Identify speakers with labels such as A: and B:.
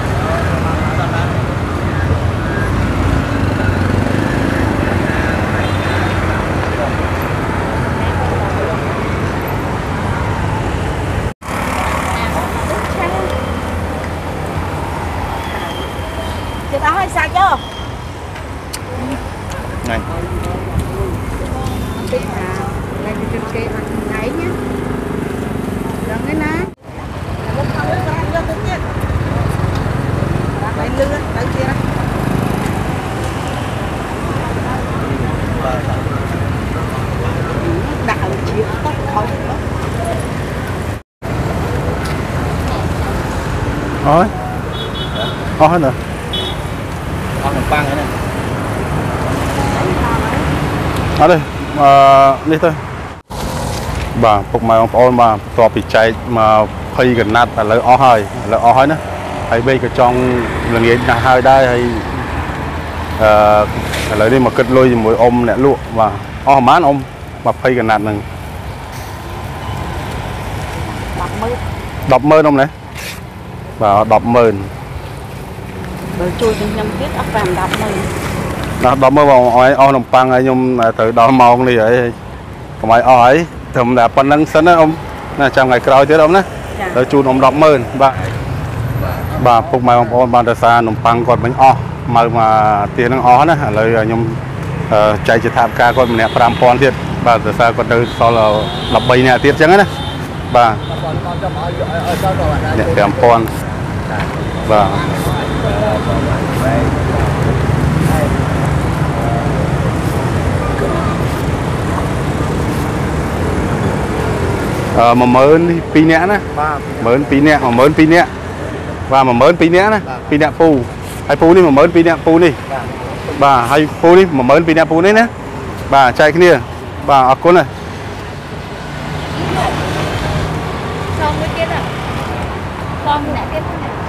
A: Chị đã hơi sạch chưa?
B: ហ្នឹង
A: Chị à Đây là trên kia ăn ngáy nhá Đừng cái ná Lúc không biết con vô tính nha Đây lưa Tới kia đó đạo chiếc tóc không
C: អស់ហើយអស់ហើយណា
B: អស់នំប៉័ងហ្នឹង
C: អត់ទេអឺនេះទៅបាទពុកម៉ែបងប្អូនបាទបន្ទាប់ពីចែកមក20កណាត់ឥឡូវអស់ហើយឥឡូវអស់ហើយណាហើយបីក៏ចង់ល្ងាចណាស់ហើយដែរហើយអឺឥឡូវនេះមកគិតលុយជាមួយអ៊ំអ្នកលក់បាទអស់ប្រហែលអ៊ំ20កណាត់ហ្នឹង
A: Bọc mưa
C: 100,000អ៊ំណា បាទ100,000
A: Rồi chui đi nhâm tiết ốc vàng đọc mưa
C: ណា10មើលបងអស់អស់នំប៉័ងហើយខ្ញុំត្រូវដល់ម៉ោងនេះហើយកុំឲ្យអស់ហើយត្រឹមតែប៉ុណ្្នឹងសិនណាអ៊ំណាចាំថ្ងៃក្រោយទៀតអ៊ំណា
A: Dạ
C: ទៅជូនអ៊ំ100,000បាទបាទពុកម៉ែបងប្អូនបានទៅសារនំប៉័ងគាត់មិញអស់មកមកទៀហ្នឹងអស់ណាឥឡូវខ្ញុំអឺចែកជាថាបការគាត់ម្នាក់5000ទៀតបាទទៅសារគាត់ទៅសល់13នាក់ទៀតអញ្ចឹងណា បាទអ្នក5000បាទអឺ10000នេះ2នាក់ណា
B: បាទ
C: 12000នាក់12000នាក់បាទ12000នាក់ណា2នាក់ពូហើយពូនេះ12000នាក់ពូនេះ
B: បាទ
C: បាទហើយពូនេះ12000នាក់ពូនេះណាបាទចែកគ្នាបាទអរគុណណា